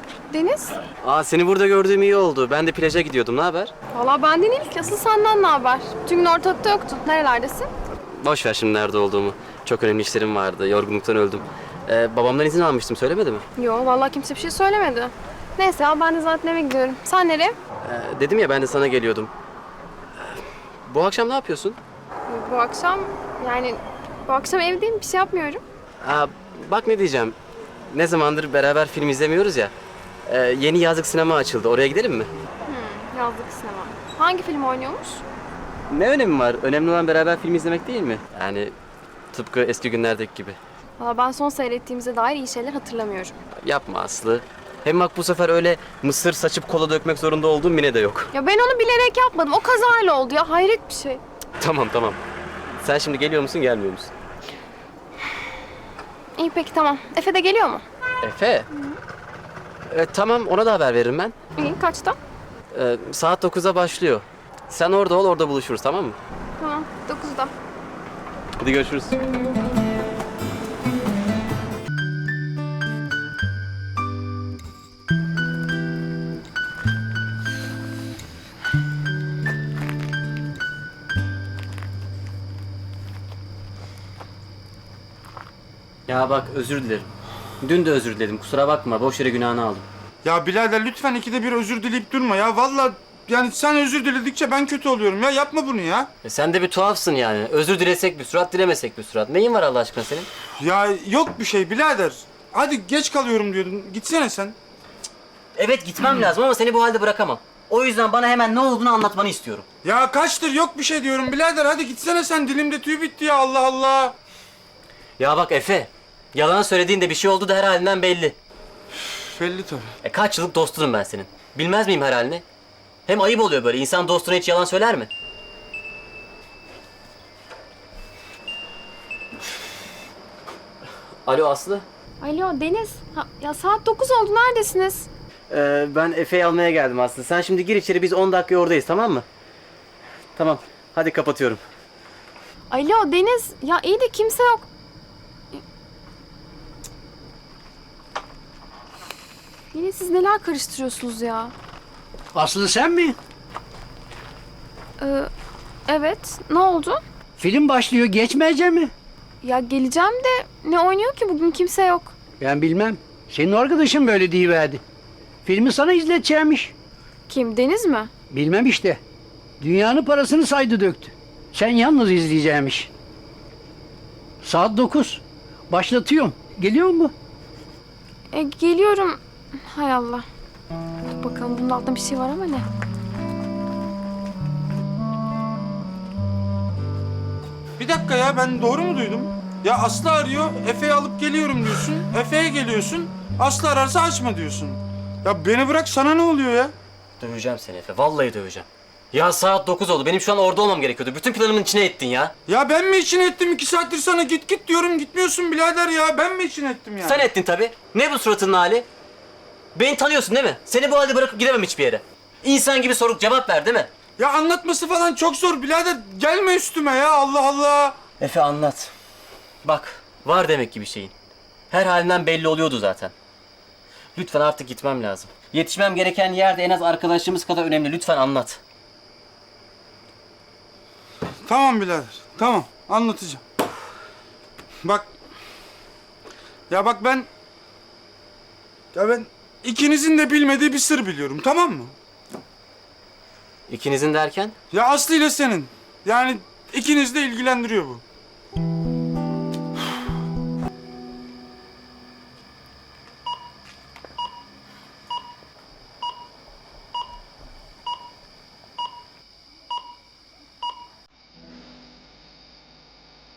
Deniz? Aa seni burada gördüğüm iyi oldu. Ben de plaja gidiyordum. Ne haber? Valla benden ilk. Asıl senden ne haber? Tüm gün ortalıkta yoktun. Nerelerdesin? Boş ver şimdi nerede olduğumu. Çok önemli işlerim vardı. Yorgunluktan öldüm. Ee, babamdan izin almıştım. Söylemedi mi? Yo vallahi kimse bir şey söylemedi. Neyse ya ben de zaten eve gidiyorum. Sen nereye? Ee, dedim ya ben de sana geliyordum. Ee, bu akşam ne yapıyorsun? Bu akşam yani bu akşam evdeyim bir şey yapmıyorum. Aa, bak ne diyeceğim. Ne zamandır beraber film izlemiyoruz ya. Ee, yeni yazlık sinema açıldı. Oraya gidelim mi? Yazlık sinema. Hangi film oynuyormuş? Ne önemi var? Önemli olan beraber film izlemek değil mi? Yani tıpkı eski günlerdeki gibi. Valla ben son seyrettiğimize dair iyi şeyler hatırlamıyorum. Yapma Aslı. Hem bak bu sefer öyle mısır saçıp kola dökmek zorunda olduğum Mine de yok. Ya ben onu bilerek yapmadım. O kazayla oldu ya. Hayret bir şey. tamam tamam. Sen şimdi geliyor musun gelmiyor musun? İyi peki tamam. Efe de geliyor mu? Efe. Evet tamam ona da haber veririm ben. İyi kaçta? Ee, saat 9'a başlıyor. Sen orada ol, orada buluşuruz tamam mı? Tamam, 9'da. Hadi görüşürüz. Ya bak özür dilerim. Dün de özür diledim. Kusura bakma. Boş yere günahını aldım. Ya birader lütfen ikide bir özür dileyip durma ya. Vallahi yani sen özür diledikçe ben kötü oluyorum ya. Yapma bunu ya. E sen de bir tuhafsın yani. Özür dilesek bir surat, dilemesek bir surat. Neyin var Allah aşkına senin? Ya yok bir şey birader. Hadi geç kalıyorum diyordun. Gitsene sen. Evet gitmem lazım ama seni bu halde bırakamam. O yüzden bana hemen ne olduğunu anlatmanı istiyorum. Ya kaçtır yok bir şey diyorum birader. Hadi gitsene sen. Dilimde tüy bitti ya Allah Allah. Ya bak Efe, yalan söylediğinde bir şey oldu da her halinden belli. Belli tabii. E kaç yıllık dostunum ben senin. Bilmez miyim her halini? Hem ayıp oluyor böyle. İnsan dostuna hiç yalan söyler mi? Alo Aslı. Alo Deniz. Ha, ya saat 9 oldu neredesiniz? Ee, ben Efe'yi almaya geldim Aslı. Sen şimdi gir içeri biz 10 dakika oradayız tamam mı? Tamam. Hadi kapatıyorum. Alo Deniz. Ya iyi de kimse yok. Yine siz neler karıştırıyorsunuz ya? Aslı sen mi? Ee, evet. Ne oldu? Film başlıyor geçmeyecek mi? Ya geleceğim de ne oynuyor ki bugün kimse yok. Ben bilmem. Senin arkadaşın böyle deyiverdi. Filmi sana izleteceğimiş. Kim Deniz mi? Bilmem işte. Dünyanın parasını saydı döktü. Sen yalnız izleyeceğimiş. Saat 9. Başlatıyorum. Geliyor mu? E, geliyorum. Hay Allah. Bakalım bunun altında bir şey var ama ne? Bir dakika ya ben doğru mu duydum? Ya Aslı arıyor. Efe'yi alıp geliyorum diyorsun. Efe'ye geliyorsun. Aslı ararsa açma diyorsun. Ya beni bırak sana ne oluyor ya? Döveceğim seni Efe. Vallahi döveceğim. Ya saat 9 oldu. Benim şu an orada olmam gerekiyordu. Bütün planımın içine ettin ya. Ya ben mi için ettim iki saattir sana git git diyorum gitmiyorsun birader ya. Ben mi için ettim ya? Sen ettin tabii. Ne bu suratının hali? Beni tanıyorsun değil mi? Seni bu halde bırakıp gidemem hiçbir yere. İnsan gibi sorup cevap ver değil mi? Ya anlatması falan çok zor birader. Gelme üstüme ya Allah Allah. Efe anlat. Bak var demek ki bir şeyin. Her halinden belli oluyordu zaten. Lütfen artık gitmem lazım. Yetişmem gereken yerde en az arkadaşlığımız kadar önemli. Lütfen anlat. Tamam birader. Tamam anlatacağım. Bak. Ya bak ben... Ya ben ikinizin de bilmediği bir sır biliyorum tamam mı? İkinizin derken? Ya Aslı ile senin. Yani ikiniz de ilgilendiriyor bu.